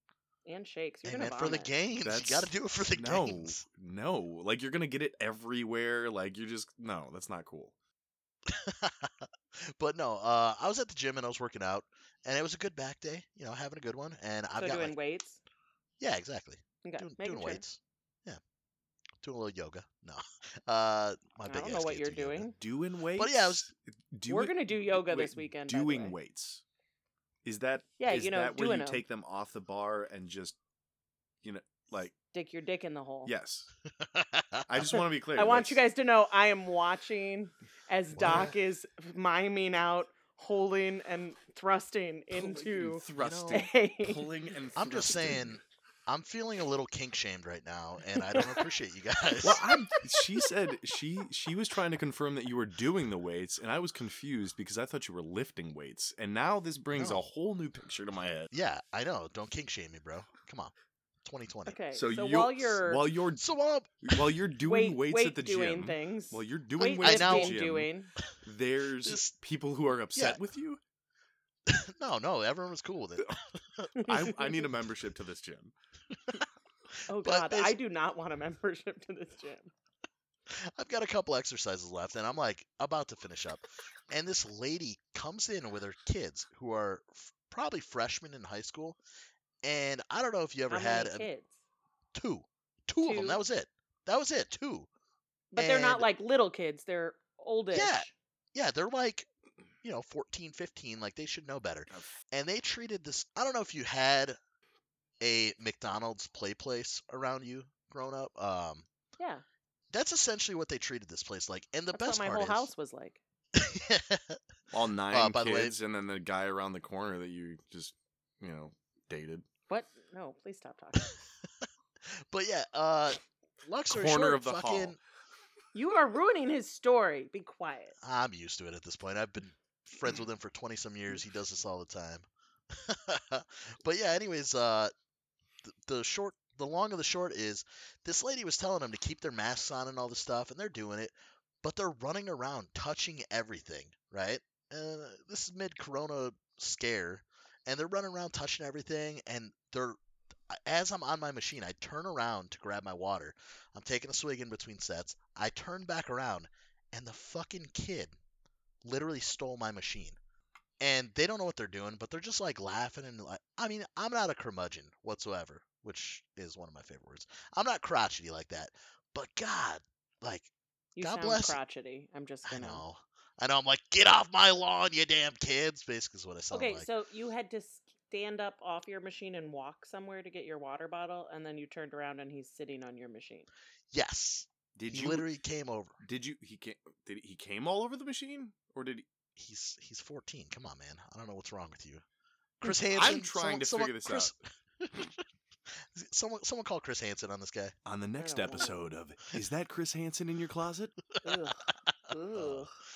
and shakes. You're Hey, gonna man, for the vomit. gains, That's- you got to do it for the No, gains. no, like you're gonna get it everywhere. Like you're just no, that's not cool. but no, uh, I was at the gym and I was working out, and it was a good back day. You know, having a good one, and I've so got doing like, weights. yeah, exactly, Okay, doing, making doing sure. weights, yeah, doing a little yoga. No, uh, my I big don't ass know what can't you're do yoga. doing. Doing weights. Mm. But yeah, I was Do We're it- gonna do yoga wait, this weekend. by the Doing way. weights. Is that Yeah, is you know, that where doing you 'em. take them off the bar and just you know like stick your dick in the hole. Yes. I just want to be clear. I want you that's- guys to know I am watching as What? Doc is miming out, holding and thrusting Pulling and into thrusting, a. pulling and. I'm just thrusting. saying, I'm feeling a little kink shamed right now, and I don't appreciate you guys. Well, I she said she she was trying to confirm that you were doing the weights, and I was confused because I thought you were lifting weights, and now this brings No. a whole new picture to my head. yeah, I know. Don't kink shame me, bro. Come on, 2020. Okay, So, so, you while you're while you're So um, while you're doing weight, weights weight at the doing gym, things, while you're doing weight weights at the lifting gym, doing. there's This- people who are upset Yeah. with you. no, no, everyone was cool with it. I, I need a membership to this gym. oh but god, I basi- do not want a membership to this gym. I've got a couple exercises left, and I'm like about to finish up. And this lady comes in with her kids, who are f- probably freshmen in high school. And I don't know if you ever How had many a, kids? two, two of them. Two. That was it. That was it. Two. But they're not and- like little kids; they're oldish. Yeah, they're like, you know, 14, 15. Like they should know better. And they treated this. I don't know if you had a McDonald's play place around you growing up. Um, Yeah, that's essentially what they treated this place like. And the that's best what my part is, whole house was like. All nine by the way- kids, and then Uh, the guy around the corner that you just you know dated. What? No, please stop talking. But yeah, uh, long story Corner short, of the hall. fucking, you are ruining his story. Be quiet. I'm used to it at this point. I've been friends with him for 20 some years. He does this all the time. but yeah, anyways, uh, the, the short, the long of the short is this lady was telling them to keep their masks on and all this stuff, and they're doing it, but they're running around touching everything, right? Uh, this is mid corona scare, and they're running around touching everything, and they're as I'm on my machine, I turn around to grab my water. I'm taking a swig in between sets. I turn back around, and the fucking kid literally stole my machine. And they don't know what they're doing, but they're just like laughing and like. I mean, I'm not a curmudgeon whatsoever, which is one of my favorite words. I'm not crotchety like that, but God, like You God sound bless- crotchety. I'm just I gonna. know, I know. I'm like, get off my lawn, you damn kids. Basically, is what I sound Okay, like. so you had to stand up off your machine and walk somewhere to get your water bottle, and then you turned around and he's sitting on your machine. yes, Did he you literally came over. Did you he came? Did he came all over the machine, or did he? He's he's 14. Come on, man. I don't know what's wrong with you. Chris Hansen. I'm trying to figure this out. out. Someone, someone call Chris Hansen on this guy. on the next don't know. episode of Is That Chris Hansen in Your Closet? Ugh. Ooh.